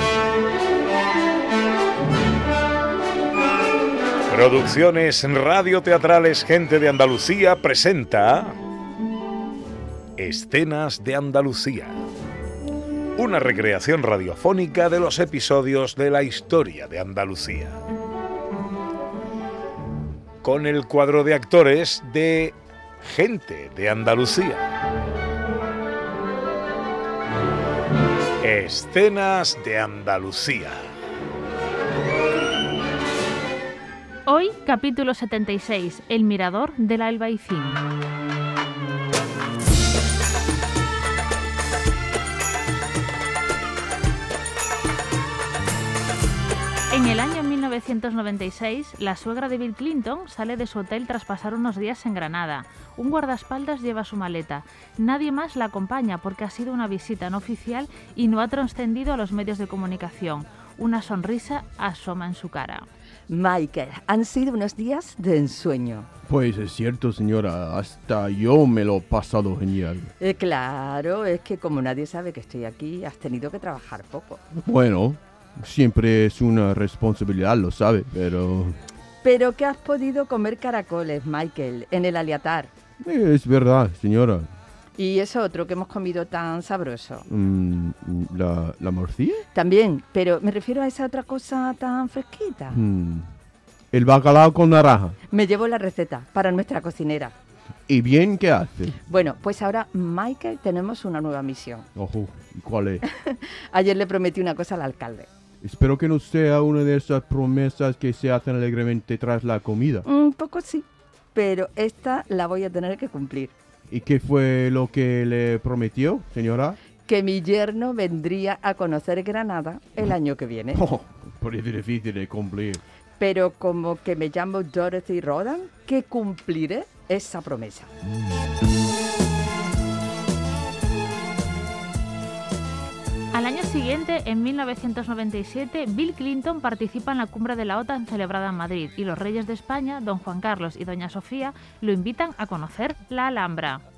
Producciones Radio Teatrales Gente de Andalucía presenta Escenas de Andalucía. Una recreación radiofónica de los episodios de la historia de Andalucía. Con el cuadro de actores de Gente de Andalucía. Escenas de Andalucía. Hoy, capítulo 76, El Mirador del Albaicín. En el año 1996, la suegra de Bill Clinton sale de su hotel tras pasar unos días en Granada. Un guardaespaldas lleva su maleta. Nadie más la acompaña porque ha sido una visita no oficial y no ha trascendido a los medios de comunicación. Una sonrisa asoma en su cara. Michael, han sido unos días de ensueño. Pues es cierto, señora, hasta yo me lo he pasado genial. Eh, claro, es que como nadie sabe que estoy aquí, has tenido que trabajar poco. Bueno, siempre es una responsabilidad, lo sabe, pero... Pero que has podido comer caracoles, Michael, en el aliatar. Es verdad, señora. Y eso otro que hemos comido tan sabroso. Mm, ¿La, la morcilla? También, pero me refiero a esa otra cosa tan fresquita. Mm, El bacalao con naranja. Me llevo la receta para nuestra cocinera. ¿Y bien qué hace? Bueno, pues ahora, Michael, tenemos una nueva misión. Ojo, ¿y cuál es? Ayer le prometí una cosa al alcalde. Espero que no sea una de esas promesas que se hacen alegremente tras la comida. Un poco sí, pero esta la voy a tener que cumplir. ¿Y qué fue lo que le prometió, señora? Que mi yerno vendría a conocer Granada el año que viene. Oh, parece difícil de cumplir. Pero como que me llamo Dorothy Rodan, que cumpliré esa promesa. Al siguiente, en 1997, Bill Clinton participa en la cumbre de la OTAN celebrada en Madrid y los reyes de España, don Juan Carlos y doña Sofía, lo invitan a conocer la Alhambra.